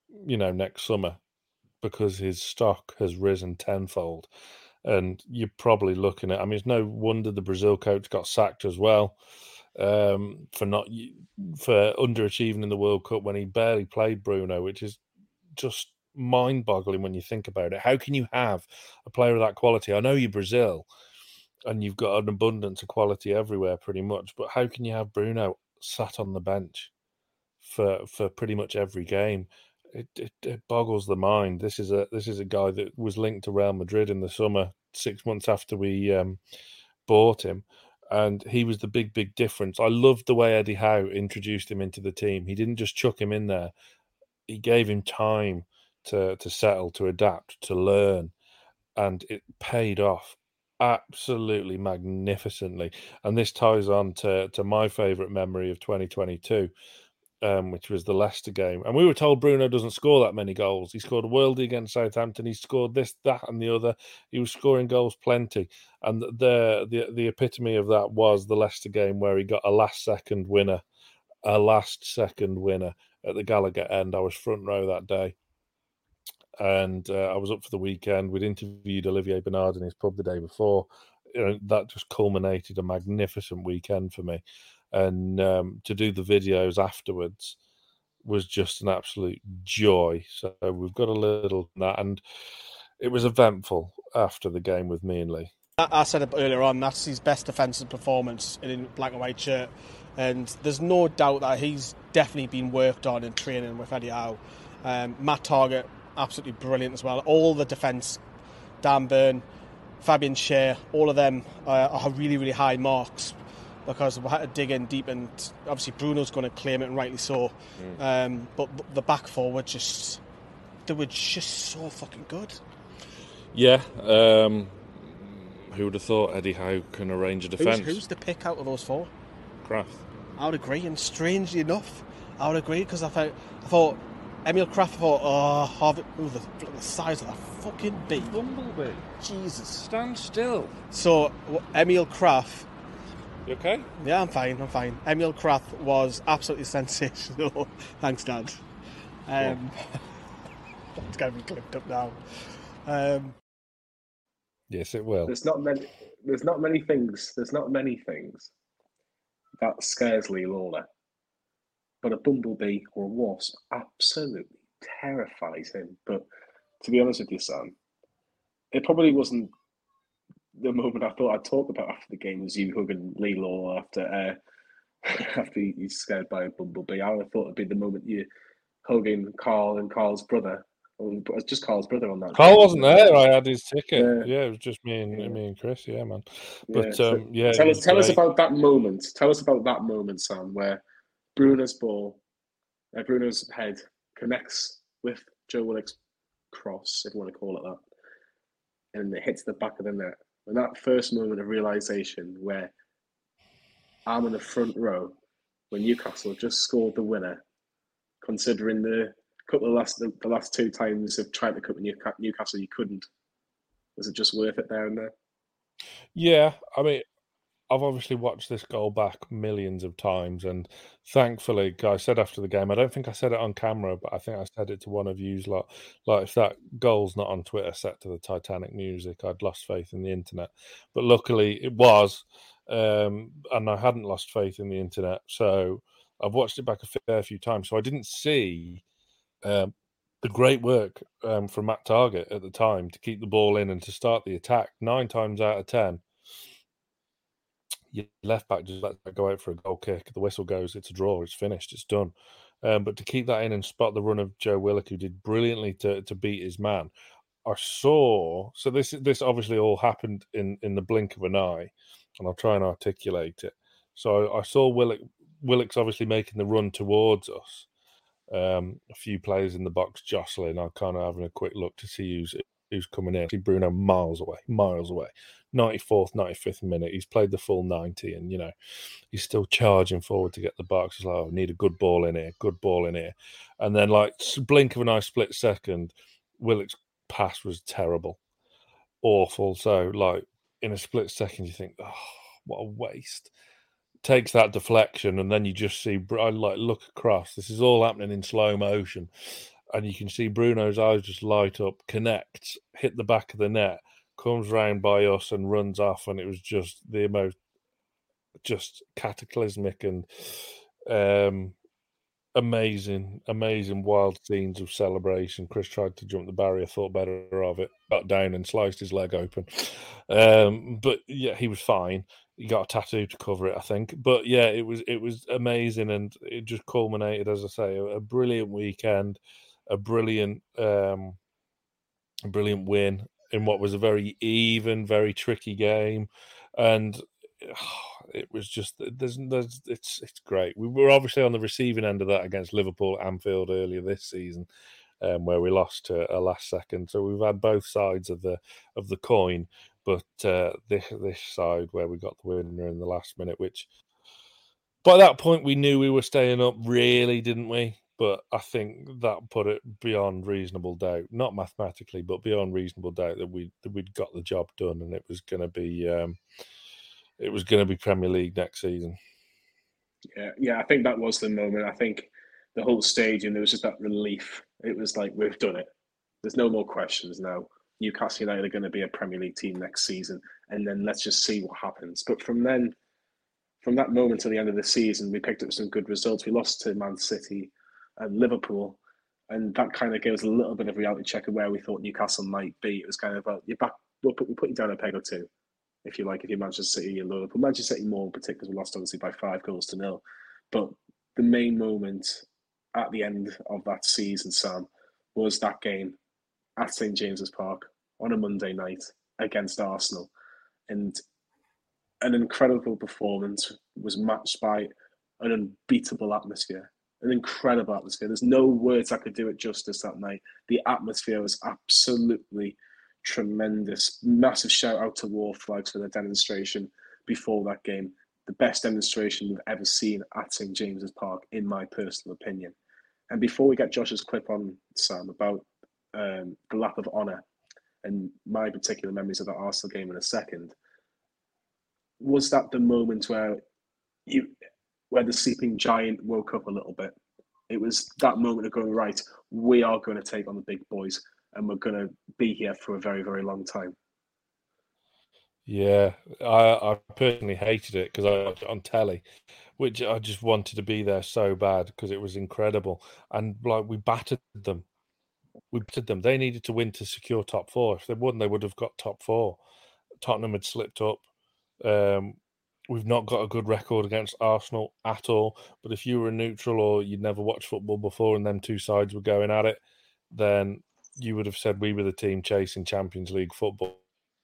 you know, next summer because his stock has risen tenfold. And you're probably looking at, I mean, it's no wonder the Brazil coach got sacked as well um, for not for underachieving in the World Cup when he barely played Bruno, which is just mind-boggling when you think about it. How can you have a player of that quality? I know you're Brazil, and you've got an abundance of quality everywhere, pretty much. But how can you have Bruno sat on the bench for for pretty much every game? It, it, it boggles the mind. This is a this is a guy that was linked to Real Madrid in the summer, six months after we um, bought him and he was the big, big difference. I loved the way Eddie Howe introduced him into the team. He didn't just chuck him in there; he gave him time to to settle, to adapt, to learn, and it paid off absolutely magnificently. And this ties on to, to my favourite memory of 2022, um, which was the Leicester game. And we were told Bruno doesn't score that many goals. He scored a worldie against Southampton. He scored this, that, and the other. He was scoring goals plenty. And the the the epitome of that was the Leicester game where he got a last second winner, a last second winner at the Gallowgate end. I was front row that day and uh, I was up for the weekend. We'd interviewed Olivier Bernard in his pub the day before. You know, that just culminated a magnificent weekend for me, and um, to do the videos afterwards was just an absolute joy. So we've got a little that, and it was eventful after the game with me and Lee. I said earlier on that's his best defensive performance in black and white shirt, and there's no doubt that he's definitely been worked on in training with Eddie Howe. Um, Matt Targett absolutely brilliant as well. All the defence, Dan Burn, Fabian Schär, all of them uh, are really, really high marks because we had to dig in deep and obviously Bruno's going to claim it and rightly so. Mm. Um, but the back four were just, they were just so fucking good. Yeah. Um, who would have thought Eddie Howe can arrange a defence? Who's, who's the pick out of those four? Krafth. I would agree, and strangely enough, I would agree because I thought, I thought Emil Krafth thought, oh, Harvey, ooh, the, the size of that fucking bee. Bumblebee. Jesus. Stand still. So, Emil Krafth. You okay? Yeah, I'm fine, I'm fine. Emil Krafth was absolutely sensational. Thanks, Dad. Um, it's going to be clipped up now. Um, yes, it will. There's not many. There's not many things. There's not many things that scares Lee Lawler but a bumblebee or a wasp absolutely terrifies him. But to be honest with you, Sam, it probably wasn't the moment I thought I'd talk about after the game was you hugging Lee Law after uh, after he's scared by a bumblebee. I thought it'd be the moment you hugging Carl and Carl's brother. It was just Carl's brother on that. Carl wasn't there. I had his ticket. Yeah, yeah it was just me and yeah. me and Chris. Yeah, man. But yeah, so um, yeah tell us tell us about that moment. Tell us about that moment, Sam, where Bruno's ball, uh, Bruno's head connects with Joe Willock's cross, if you want to call it that, and it hits the back of the net. And that first moment of realization where I'm in the front row when Newcastle just scored the winner, considering the couple of last the, the last two times of trying to cut Newcastle, you couldn't. Was it just worth it there and there? Yeah, I mean, I've obviously watched this goal back millions of times, and thankfully, I said after the game, I don't think I said it on camera, but I think I said it to one of you. Like, like if that goal's not on Twitter set to the Titanic music, I'd lost faith in the internet. But luckily, it was, um, and I hadn't lost faith in the internet. So I've watched it back a fair few times. So I didn't see um, the great work um, from Matt Targett at the time to keep the ball in and to start the attack. Nine times out of ten your left back just let that go out for a goal kick. The whistle goes, it's a draw, it's finished, it's done. Um, but to keep that in and spot the run of Joe Willock, who did brilliantly to, to beat his man, I saw. So this this obviously all happened in in the blink of an eye, and I'll try and articulate it. So I saw Willock Willock's obviously making the run towards us. Um, a few players in the box jostling. I'm kind of having a quick look to see who's who's coming in. See Bruno miles away, miles away. 94th, 95th minute. He's played the full 90 and, you know, he's still charging forward to get the box. It's like, oh, need a good ball in here, good ball in here. And then, like, blink of an eye, split second, Willock's pass was terrible, awful. So, like, in a split second, you think, oh, what a waste. Takes that deflection, and then you just see, I like, look across. This is all happening in slow motion. And you can see Bruno's eyes just light up, connects, hit the back of the net comes round by us and runs off, and it was just the most just cataclysmic and um, amazing, amazing wild scenes of celebration. Chris tried to jump the barrier, thought better of it, got down and sliced his leg open. Um, but yeah, he was fine. He got a tattoo to cover it, I think. But yeah, it was it was amazing, and it just culminated, as I say, a, a brilliant weekend, a brilliant, um, a brilliant win, in what was a very even, very tricky game, and it was just there's, there's it's it's great. We were obviously on the receiving end of that against Liverpool at Anfield earlier this season, um, where we lost to a last second. So we've had both sides of the of the coin, But uh, this this side where we got the winner in the last minute, which by that point we knew we were staying up, really, didn't we? But I think that put it beyond reasonable doubt, not mathematically, but beyond reasonable doubt that we that we'd got the job done and it was going to be um, it was going to be Premier League next season. Yeah, yeah, I think that was the moment. I think the whole stadium there was just that relief. It was like we've done it. There's no more questions now. Newcastle United are going to be a Premier League team next season, and then let's just see what happens. But from then, from that moment to the end of the season, we picked up some good results. We lost to Man City and Liverpool, and that kind of gave us a little bit of reality check of where we thought Newcastle might be. It was kind of, well, you're back. We'll put, we'll put you down a peg or two, if you like. If you're Manchester City and Liverpool, Manchester City more in particular, we lost obviously by five goals to nil. But the main moment at the end of that season, Sam, was that game at St James's Park on a Monday night against Arsenal, and an incredible performance was matched by an unbeatable atmosphere. An incredible atmosphere. There's no words I could do it justice that night. The atmosphere was absolutely tremendous. Massive shout out to Wor Flags for the demonstration before that game. The best demonstration we've ever seen at St James's Park, in my personal opinion. And before we get Josh's clip on, Sam, about um, the lap of honour and my particular memories of that Arsenal game in a second, was that the moment where you where the sleeping giant woke up a little bit? It was that moment of going right. We are going to take on the big boys, and we're going to be here for a very, very long time. Yeah, I, I personally hated it because I was on telly, which I just wanted to be there so bad because it was incredible. And like we battered them, we battered them. They needed to win to secure top four. If they won, they would have got top four. Tottenham had slipped up. Um, we've not got a good record against Arsenal at all. But if you were a neutral or you'd never watched football before and them two sides were going at it, then you would have said we were the team chasing Champions League football.